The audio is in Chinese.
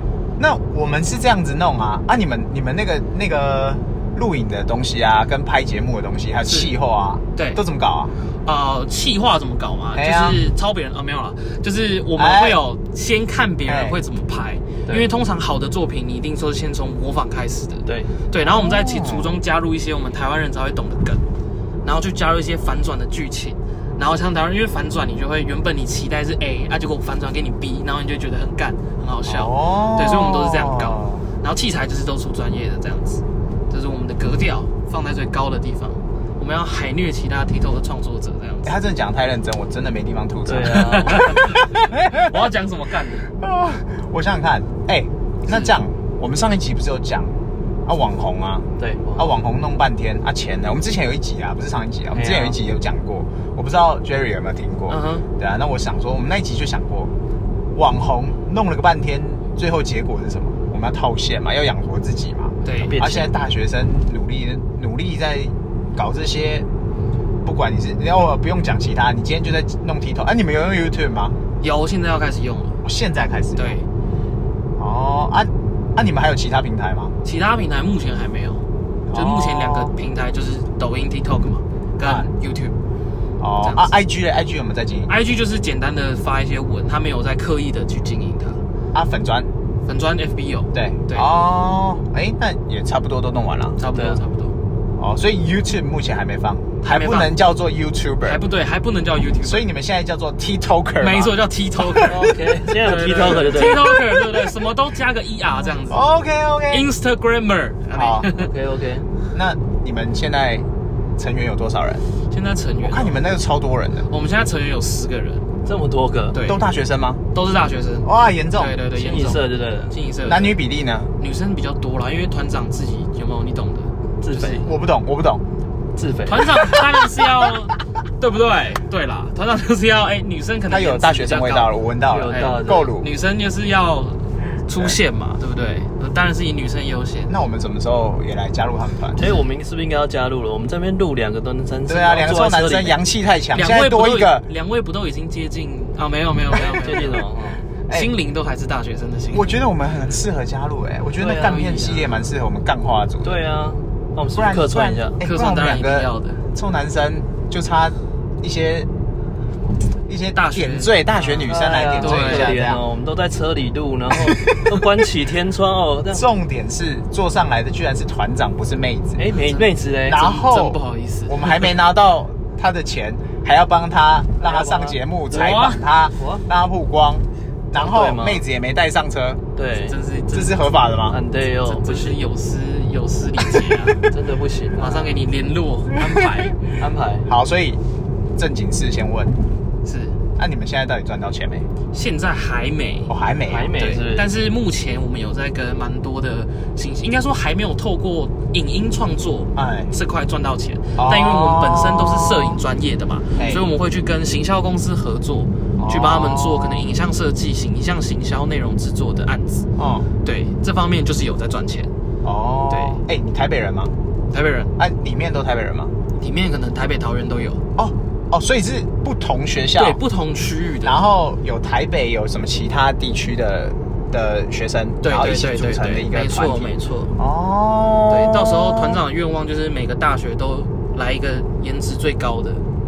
那我们是这样子弄啊啊！你们你们那个那个录影的东西啊，跟拍节目的东西，还有是气候啊，对都怎么搞啊？呃，企划怎么搞嘛？哎呀就是抄别人啊，没有啦，就是我们会有先看别人会怎么拍，哎因为通常好的作品，你一定说是先从模仿开始的，对，对，然后我们在其途中加入一些我们台湾人才会懂的梗，然后去加入一些反转的剧情，然后像台湾，因为反转你就会原本你期待是 A，啊，结果反转给你 B，然后你就觉得很干，很好笑，哦对，所以我们都是这样搞，然后器材就是都出专业的这样子，这是我们的格调放在最高的地方，我们要海虐其他 TikTok 的创作者这样子欸。他真的讲得太认真，我真的没地方吐槽。对 啊，我要讲什么干的？啊我想想看，哎、那这样，我们上一集不是有讲啊网红啊，对啊网红弄半天啊钱呢？我们之前有一集啊，不是上一集啊，我们之前有一集有讲过，我不知道 Jerry 有没有听过。哎嗯哼对啊，那我想说，我们那一集就想过，网红弄了个半天，最后结果是什么？我们要套现嘛，要养活自己嘛。对，变啊，现现在大学生努力努力在搞这些，不管你是，然后不用讲其他，你今天就在弄 TikTok，啊，你们有用 YouTube 吗？有，现在要开始用了。我现在开始。。对，哦，啊啊，你们还有其他平台吗？其他平台目前还没有，就目前两个平台就是抖音、TikTok 嘛，跟哦啊 YouTube。啊子。 ，IG 嘞，IG 有没有在经营？ IG 就是简单的发一些文，他没有在刻意的去经营它。啊，粉砖，粉砖 FB 有，对对哦，哎，那也差不多都弄完了差不对多啊差不多，哦，所以 YouTube 目前还没放，还还没不放能叫做 YouTuber，还不对，还不能叫 YouTube。所以你们现在叫做 TikToker，吗没错，。叫 TikToker。 OK，现 在有 TikTok 对不对 TikToker 对不对？什么都加个 ER 这样子。 OK OK， Instagrammer 好， ？OK OK，那你们现在成员有多少人？现在成员我，看你们那个超多人的，我们现在成员有十个人，这么多个，对，都大学生吗？都是大学生。哇，严重，对对对，清严一重色就对了，清一色，哦男女比例呢？女生比较多啦，因为团长自己有没有你懂的？自肥我不懂，我不懂。自肥，团长当然是要，对不对？对啦，团长就是要，哎，女生可能他有大学生味道了，我闻到有了，到哎够乳。女生就是要出现嘛，对不对？当然是以女生优先。那我们什么时候也来加入他们团？哎，我们是不是应该要加入了？我们这边录两个都男生，对啊，两然个后臭坐在男车生里面阳气太强，现两在位不多都一已个，两位不都已经接近啊？没有没有没有没有，最近什么？ 哦哎心灵都还是大学生的心灵。我觉得我们很适合加入哎、我觉得那对啊干片系列蛮适合我们干话组的。对啊，那我们是不是不然客串一下？不然哎不客然串我们当然两一定要个的。臭男生就差一些一些大学点缀，大学女生来点对缀啊一下可这怜哦，样。我们都在车里录， 然后都关起天窗哦。这样重点是坐上来的居然是团长，不是妹子。哎，妹妹子嘞，然后真不好意思我们还没拿到他的钱，还要帮他让他上节目还采要帮访他我，让他曝光，然后对吗妹子也没带上车，对，真是这是合法的吗？很对哦这，这是有失有失礼节啊！真的不行啊，马上给你联络安 排。安排。好，所以正经事先问，是，那、你们现在到底赚到钱没？现在还没我、。还没啊、还没对是不是但是目前我们有在跟蛮多的新，应该说还没有透过影音创作哎，这块赚到钱，哦但因为我们本身都是摄影专业的嘛哎，所以我们会去跟行销公司合作，去帮他们做可能影像设计、形象行销、内容制作的案子。哦对，这方面就是有在赚钱。哦，对，哎、你台北人吗？台北人哎、里面都台北人吗？里面可能台北、桃园都有，哦哦，所以是不同学校，对，不同区域的。然后有台北有什么其他地区的的学生，对然后一对起对组对成的对，一个没团错体没。错。哦，对，到时候团长的愿望就是每个大学都来一个颜值最高的，